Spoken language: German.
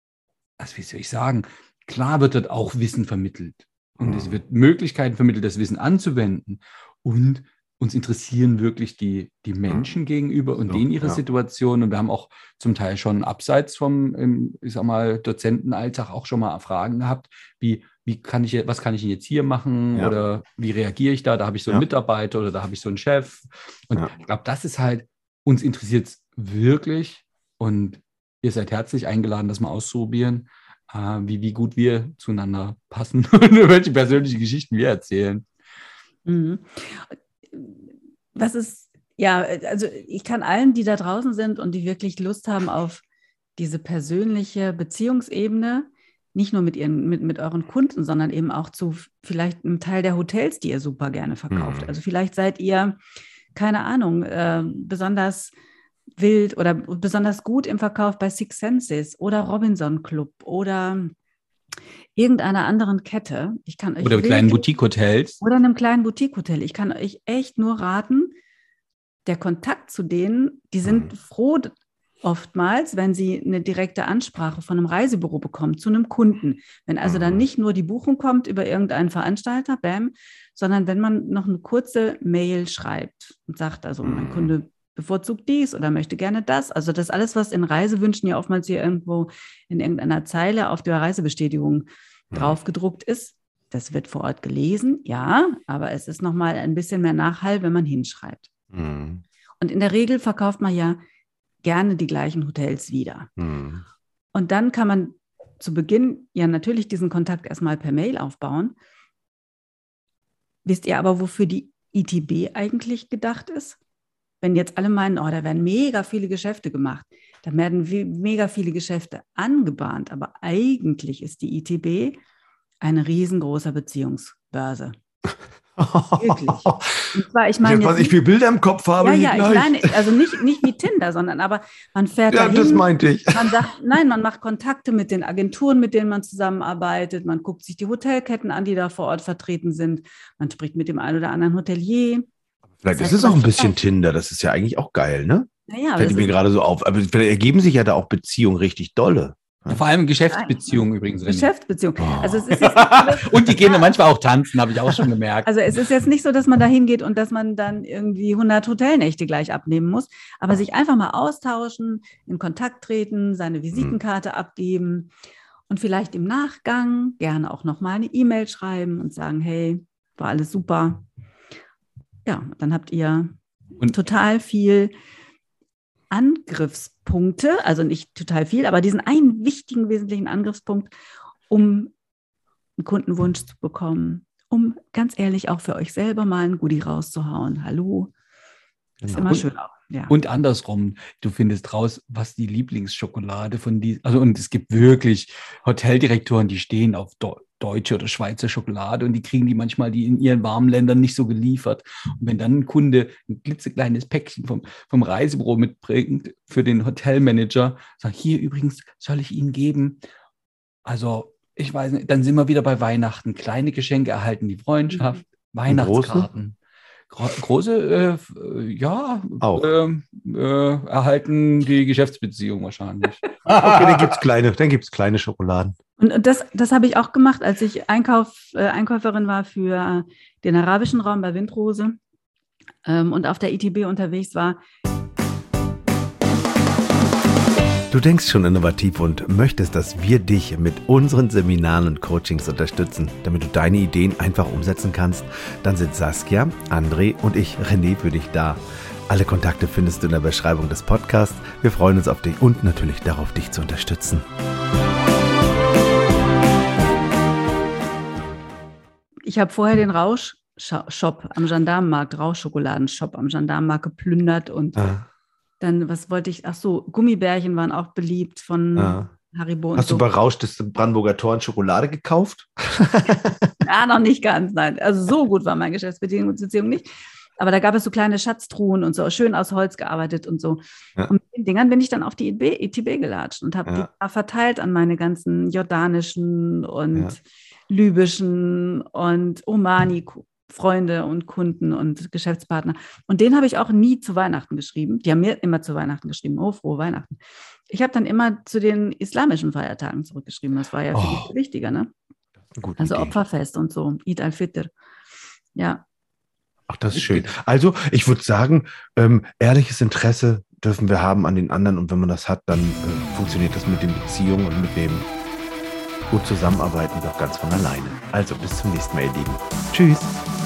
also wie soll ich sagen, klar wird dort auch Wissen vermittelt und es wird Möglichkeiten vermittelt, das Wissen anzuwenden und uns interessieren wirklich die, die Menschen gegenüber und So, denen ihre ja. Situation. Und wir haben auch zum Teil schon abseits vom, ich sag mal, Dozentenalltag auch schon mal Fragen gehabt, wie, wie kann ich, was kann ich denn jetzt hier machen Ja. oder wie reagiere ich da? Da habe ich so einen Ja. Mitarbeiter oder da habe ich so einen Chef. Und ich glaube, das ist halt, uns interessiert es wirklich und ihr seid herzlich eingeladen, das mal auszuprobieren, äh, wie, wie gut wir zueinander passen und welche persönlichen Geschichten wir erzählen. Mhm. Was ist, ja, also ich kann allen, die da draußen sind und die wirklich Lust haben auf diese persönliche Beziehungsebene, nicht nur mit ihren, mit, mit euren Kunden, sondern eben auch zu vielleicht einem Teil der Hotels, die ihr super gerne verkauft. Mhm. Also vielleicht seid ihr, keine Ahnung, äh, besonders wild oder besonders gut im Verkauf bei Six Senses oder Robinson Club oder irgendeiner anderen Kette. Ich kann euch Oder kleinen Boutique-Hotels. oder einem kleinen Boutique-Hotel. Ich kann euch echt nur raten, der Kontakt zu denen, die sind Mhm. froh oftmals, wenn sie eine direkte Ansprache von einem Reisebüro bekommen, zu einem Kunden. Wenn also dann Mhm. nicht nur die Buchung kommt über irgendeinen Veranstalter, bam, sondern wenn man noch eine kurze Mail schreibt und sagt, also mein Mhm. Kunde bevorzugt dies oder möchte gerne das. Also das alles, was in Reisewünschen ja oftmals hier irgendwo in irgendeiner Zeile auf der Reisebestätigung Mhm. draufgedruckt ist, das wird vor Ort gelesen, ja, aber es ist nochmal ein bisschen mehr Nachhall, wenn man hinschreibt. Mhm. Und in der Regel verkauft man ja gerne die gleichen Hotels wieder. Mhm. Und dann kann man zu Beginn ja natürlich diesen Kontakt erstmal per Mail aufbauen. Wisst ihr aber, wofür die ITB eigentlich gedacht ist? Wenn jetzt alle meinen, oh, da werden mega viele Geschäfte gemacht, da werden we- mega viele Geschäfte angebahnt, aber eigentlich ist die ITB eine riesengroße Beziehungsbörse. Wirklich. Und zwar, ich meine, was ich für Bilder im Kopf habe. ja, ja, ich meine, also nicht, nicht wie Tinder, sondern aber man fährt ja, das dahin, meinte ich. man sagt, nein, man macht Kontakte mit den Agenturen, mit denen man zusammenarbeitet, man guckt sich die Hotelketten an, die da vor Ort vertreten sind, man spricht mit dem einen oder anderen Hotelier. Vielleicht Das ist es auch ein bisschen sieht Tinder. Das ist ja eigentlich auch geil, ne? Naja, aber Fällt mir gerade so auf. Aber vielleicht ergeben sich ja da auch Beziehungen richtig dolle. Vor allem Geschäftsbeziehungen übrigens. René. Geschäftsbeziehung. Oh. Also es ist so, Und die gehen dann manchmal auch tanzen, habe ich auch schon gemerkt. Also es ist jetzt nicht so, dass man da hingeht und dass man dann irgendwie 100 Hotelnächte gleich abnehmen muss, aber sich einfach mal austauschen, in Kontakt treten, seine Visitenkarte abgeben und vielleicht im Nachgang gerne auch nochmal eine E-Mail schreiben und sagen, hey, war alles super. Ja, dann habt ihr Und- total viel Angriffspunkte, also nicht total viel, aber diesen einen wichtigen, wesentlichen Angriffspunkt, um einen Kundenwunsch zu bekommen, um ganz ehrlich auch für euch selber mal ein Goodie rauszuhauen. Hallo. Ist Genau. immer Und- schön auch. Ja. Und andersrum, du findest raus, was die Lieblingsschokolade von die, also und es gibt wirklich Hoteldirektoren, die stehen auf Deu- deutsche oder Schweizer Schokolade und die kriegen die manchmal die in ihren warmen Ländern nicht so geliefert. Und wenn dann ein Kunde ein klitzekleines Päckchen vom, vom Reisebüro mitbringt für den Hotelmanager, sagt, hier übrigens soll ich Ihnen geben. Also, ich weiß nicht, dann sind wir wieder bei Weihnachten. Kleine Geschenke erhalten die Freundschaft, Weihnachtskarten. Gro große, äh, äh, ja, Auch. ähm, äh, erhalten die Geschäftsbeziehung wahrscheinlich. Okay, dann gibt's kleine, dann gibt's kleine Schokoladen. Und und das, das habe ich auch gemacht, als ich Einkauf, äh, Einkäuferin war für den arabischen Raum bei Windrose ähm, und auf der ITB unterwegs war. Du denkst schon innovativ und möchtest, dass wir dich mit unseren Seminaren und Coachings unterstützen, damit du deine Ideen einfach umsetzen kannst, dann sind Saskia, André und ich, René, für dich da. Alle Kontakte findest du in der Beschreibung des Podcasts. Wir freuen uns auf dich und natürlich darauf, dich zu unterstützen. Ich habe vorher den Rausch-Shop am Gendarmenmarkt, Rauschschokoladenshop am Gendarmenmarkt geplündert und Ah, dann, was wollte ich, ach so, Gummibärchen waren auch beliebt von ah. Haribo Hast so. du bei Rausch des Brandenburger Tor eine Schokolade gekauft? Ja, noch nicht ganz, nein. Also so gut war meine Geschäftsbeziehung nicht. Aber da gab es so kleine Schatztruhen und so, schön aus Holz gearbeitet und so. Ja. Und mit den Dingern bin ich dann auf die ITB, ITB gelatscht und habe Ja. die da verteilt an meine ganzen jordanischen und Ja. libyschen und Omani-Freunde und Kunden und Geschäftspartner. Und den habe ich auch nie zu Weihnachten geschrieben. Die haben mir immer zu Weihnachten geschrieben, oh, frohe Weihnachten. Ich habe dann immer zu den islamischen Feiertagen zurückgeschrieben. Das war ja viel, Oh. viel wichtiger, ne? Also Idee. Opferfest und so, Eid al-Fitr. Ja, Ach, das ist schön. Also, ich würde sagen, ähm, ehrliches Interesse dürfen wir haben an den anderen und wenn man das hat, dann äh, funktioniert das mit den Beziehungen und mit dem gut zusammenarbeiten doch ganz von alleine. Also, bis zum nächsten Mal, ihr Lieben. Tschüss.